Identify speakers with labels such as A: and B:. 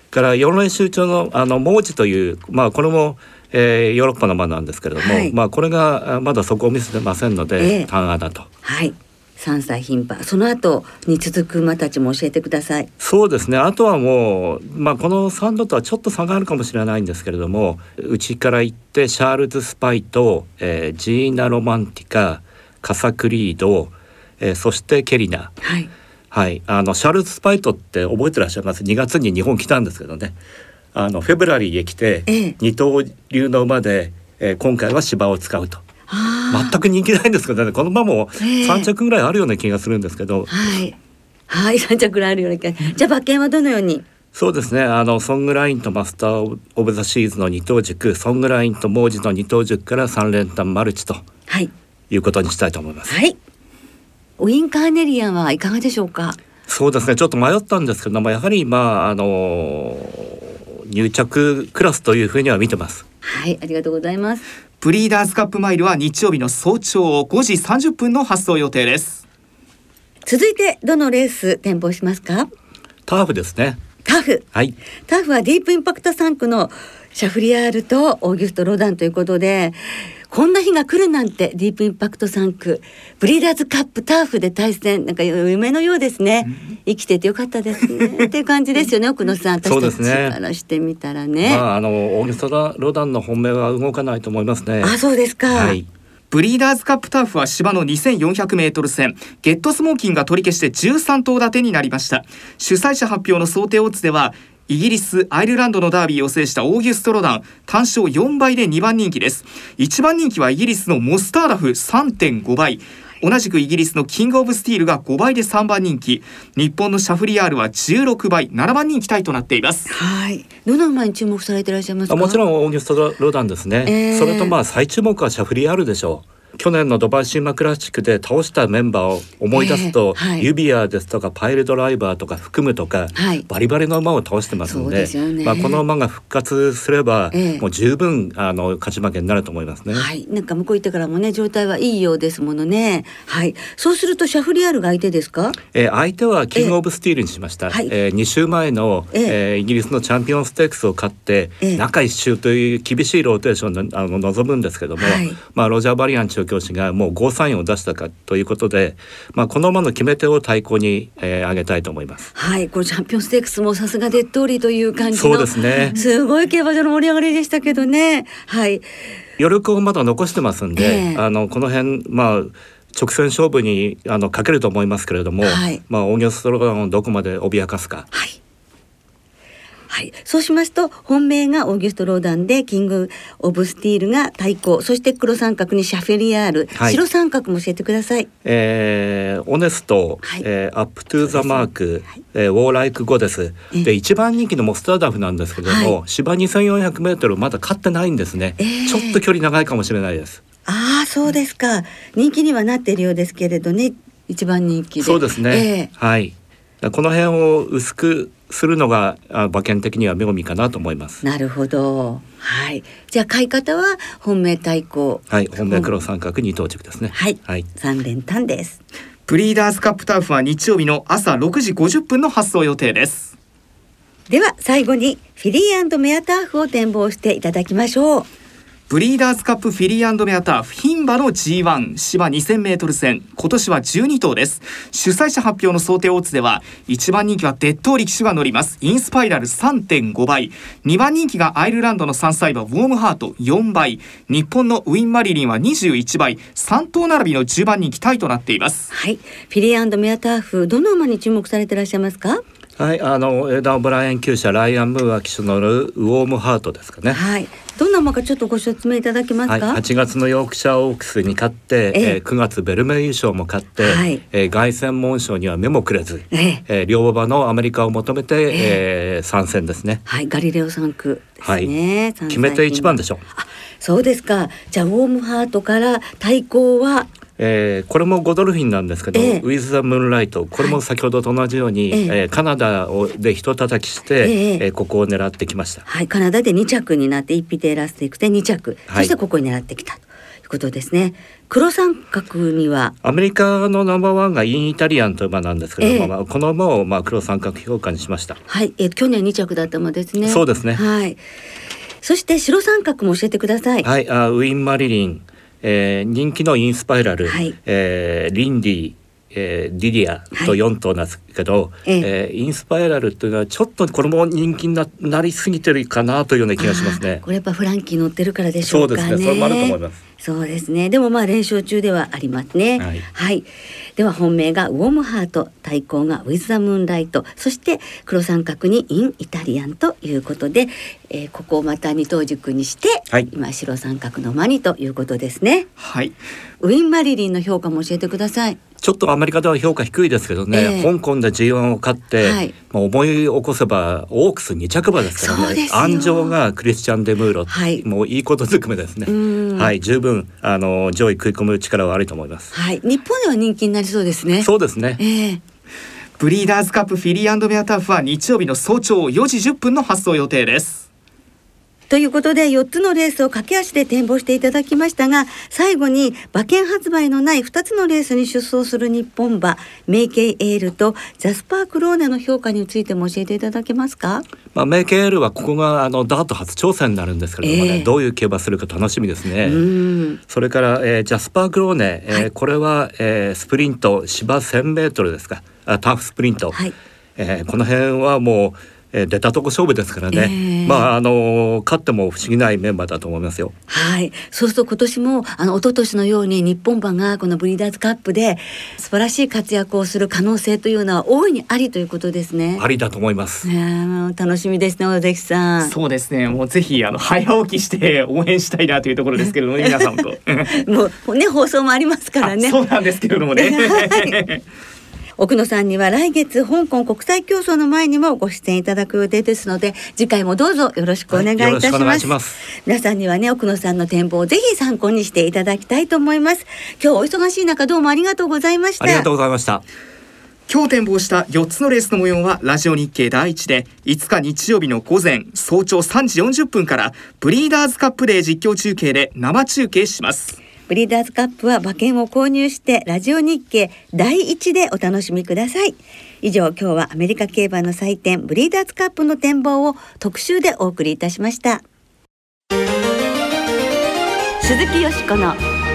A: から4連周中のあのモーチという、まあ、これもえー、ヨーロッパの馬なんですけれども、はい、まあこれがまだそこを見せてませんので、えー、単だと。
B: はい。3歳牝馬その後に続く馬たちも教えてください。
A: そうですね。あとはもう、まあ、この3度とはちょっと差があるかもしれないんですけれどもうちから行ってシャールズ・スパイと、えー、ジーナ・ロマンティカカサクリード、えー、そしてケリナ。
B: はい。
A: はい、あのシャールズ・スパイトって覚えてらっしゃいます？2月に日本来たんですけどねあのフェブラリーへ来て、ええ、二刀流の馬で、えー、今回は芝を使うと。全く人気ないんですけどね。この馬も3着ぐらいあるような気がするんですけど、
B: はい。はい3着ぐらいあるような気が。じゃあ馬券はどのように？
A: そうですね。あのソングラインとマスター・オブ・ザ・シーズの二等軸ソングラインとモージの二等軸から三連単マルチと、はい、いうことにしたいと思います。
B: はい。ウィンカーネリアンはいかがでしょうか？
A: そうですね。ちょっと迷ったんですけどもやはりまああの入着クラスというふうには見てます。
B: はいありがとうございます。
C: ブリーダーズカップマイルは日曜日の早朝5時30分の発送予定です。
B: 続いてどのレース展望しますか？
A: ターフですね。
B: タフ。
A: はい。
B: ターフはディープインパクト3区のシャフリヤールとオーギュスト・ロダンということでこんな日が来るなんてディープインパクト3区ブリーダーズカップターフで対戦なんか夢のようですね、生きててよかったですね。っていう感じですよね奥野さん。私たちからしてみたらね、
A: まああのオーギュストロダンの本命は動かないと思いますね。
B: あそうですか、はい。
C: ブリーダーズカップターフは芝の2400メートル戦ゲットスモーキンが取り消して13頭立てになりました。主催者発表の想定オッズではイギリスアイルランドのダービーを制したオーギュストロダン単勝4倍で2番人気です。1番人気はイギリスのモスターダフ3.5倍。同じくイギリスのキングオブスティールが5倍で3番人気。日本のシャフリヤールは16倍7番人気タイとなっています。
B: はい。どの馬に注目されていらっしゃいます
A: もちろんオーギュストロダンですね、えー、それとまあ最注目はシャフリヤールでしょう去年のドバイシーマクラシックで倒したメンバーを思い出すと、えーはい、ユビアですとかパイルドライバーとか含むとか、はい、バリバリの馬を倒してますので、ね、まあ、この馬が復活すれば、えー、もう十分あの勝ち負けになると思いますね。
B: はい、なんか向こう行ってからもね状態はいいようですものね。はい、そうするとシャフリヤールが相手ですか？
A: えー、相手はキングオブスティールにしました。えー、はい、えー、2週前の、えー、えー、イギリスのチャンピオンステークスを勝って、えー、中一週という厳しいローテーションであの望むんですけども、はい、まあロジャーバリアン調教師がもうゴーサインを出したかということで、まあ、この馬の決め手を対抗に、えー、挙げたいと思います。
B: はい、このチャンピオンステークスもさすがデッドーリーという感じ
A: そうですね。
B: すごい競馬場の盛り上がりでしたけどね。はい。
A: 余力をまだ残してますんで、えー、あのこの辺まあ直線勝負にあのかけると思いますけれども、はい、まあオーギョストロガンをどこまで脅かすか。
B: はいはい、そうしますと本命がオーギュスト・ローダンでキング・オブ・スティールが対抗。そして黒三角にシャフェリアール、はい、白三角も教えてください。
A: えー、オネスト、はい、えー、アップ・トゥ・ザ・マーク、はい、えー、ウォーライク・ゴデスで一番人気のモスターダフなんですけども、はい、芝 2400m まだ勝ってないんですね、えー、ちょっと距離長いかもしれないです。
B: ああそうですか。人気にはなっているようですけれどね。一番人気
A: そうですね、えー、はい。この辺を薄くするのが馬券的には妙味かなと思います。
B: なるほど。はい。じゃあ買い方は本命対抗。
A: はい。本命黒三角に到着ですね。
B: はい。はい。三連単です。
C: ブリーダーズカップターフは日曜日の朝6時50分の発送予定です。
B: では最後にフィリーメアターフを展望していただきましょう。
C: ブリーダーズカップフィリーメアターフ牝馬の G1 芝 2000m 戦。今年は12頭です。主催者発表の想定オッズでは1番人気はデッド力士が乗ります。インスパイラル3.5倍。2番人気がアイルランドの3歳馬ウォームハート4倍。日本のウィン・マリリンは21倍。3頭並びの10番人気タイとなっています。
B: はい。フィリーメアターフどの馬に注目されていらっしゃいますか？
A: はい、あのエダーブライアン厩舎ライアンムーア騎手のウォームハートですかね。
B: はい。どんな馬かちょっとご説明いただけますか？
A: はい、8月のヨークシャーオークスに勝って、ええー、9月ベルメ優勝も勝って、はい、えー、凱旋門賞には目もくれず、えー、えー、両馬のアメリカを求めて、えー、えー、参戦ですね。
B: はい、ガリレオ3区ですね。
A: はい、決めて一番でしょう。
B: あ、そうですか。じゃあウォームハートから対抗は？
A: えー、これもゴドルフィンなんですけど「えー、ウィズ・ザ・ムーンライト」これも先ほどと同じように、はい、えー、カナダをで人叩きして、えー、えー、ここを狙ってきました。
B: はい、カナダで2着になって一匹テーラスティックで2着、そしてここに狙ってきたということですね。黒三角には？
A: アメリカのナンバーワンがインイタリアンという馬なんですけれども、えー、この馬をまあ黒三角評価にしました。
B: はい、えー、去年2着だった馬ですね。
A: そうですね。
B: はい。そして白三角も教えてください。
A: はい、あウィンマリリン。えー、人気のインスパイラル、はい、えー、リンディえー、ディディアと4頭なんですけど、はい、えー、インスパイラルというのはちょっとこれも人気にななりすぎてるかなというような気がしますね。
B: これやっぱフランキー乗ってるからでしょうかね。
A: そうですね。それもあると思います。
B: そうですね。でもまあ連勝中ではありますね。はい。はい、では本命がウォームハート、対抗がウィズザムーンライト、そして黒三角にインイタリアンということで、えー、ここをまた二等軸にして、はい、今白三角のマニということですね。
C: はい。
B: ウィンマリリンの評価も教えてください。
A: ちょっとアメリカでは評価低いですけどね、えー、香港で G1 を勝って、はい、まあ、思い起こせばオークス2着馬ですからね。安城がクリスチャン・デ・ムーロ、はい、もういいことずくめですね。はい。十分あの上位食い込む力はあると思います。
B: はい。日本では人気になりそうですね。
A: そうですね、
B: えー
C: ブリーダーズカップフィリーベアターフは日曜日の早朝4時10分の発送予定です
B: ということで4つのレースを駆け足で展望していただきましたが最後に馬券発売のない2つのレースに出走する日本馬メイケイエールとジャスパークローネの評価についても教えていただけますか、
A: まあ、メイケイエールはここがあのダート初挑戦になるんですけれどもね、え。ー、どういう競馬するか楽しみですね。それから、えー、ジャスパークローネ、えー、はい、これは、えー、スプリント芝1000メートルですか？あターフスプリント、はい、えー、この辺はもうえー、出たとこ勝負ですからね、えー、まああの勝っても不思議ないメンバーだと思いますよ。
B: はいそうすると今年もあの一昨年のように日本馬がこのブリーダーズカップで素晴らしい活躍をする可能性というのは大いにありということですね。
A: ありだと思います。
B: 楽しみですね尾関さ
C: ん。そうですねもうぜひあの早起きして応援したいなというところですけれども、ね、皆さんと。
B: もうね放送もありますからね。
C: そうなんですけれどもね。はい
B: 奥野さんには来月香港国際競争の前にもご出演いただく予定ですので次回もどうぞよろしくお願いいたします。はい、皆さんにはね奥野さんの展望をぜひ参考にしていただきたいと思います。今日お忙しい中どうもありがとうございました。
A: ありがとうございました。
C: 今日展望した4つのレースの模様はラジオ日経第一で5日日曜日の午前早朝3時40分からブリーダーズカップデー実況中継で生中継します
B: ブリーダーズカップは馬券を購入してラジオ日経第一でお楽しみください。以上今日はアメリカ競馬の祭典ブリーダーズカップの展望を特集でお送りいたしました。鈴木よしこの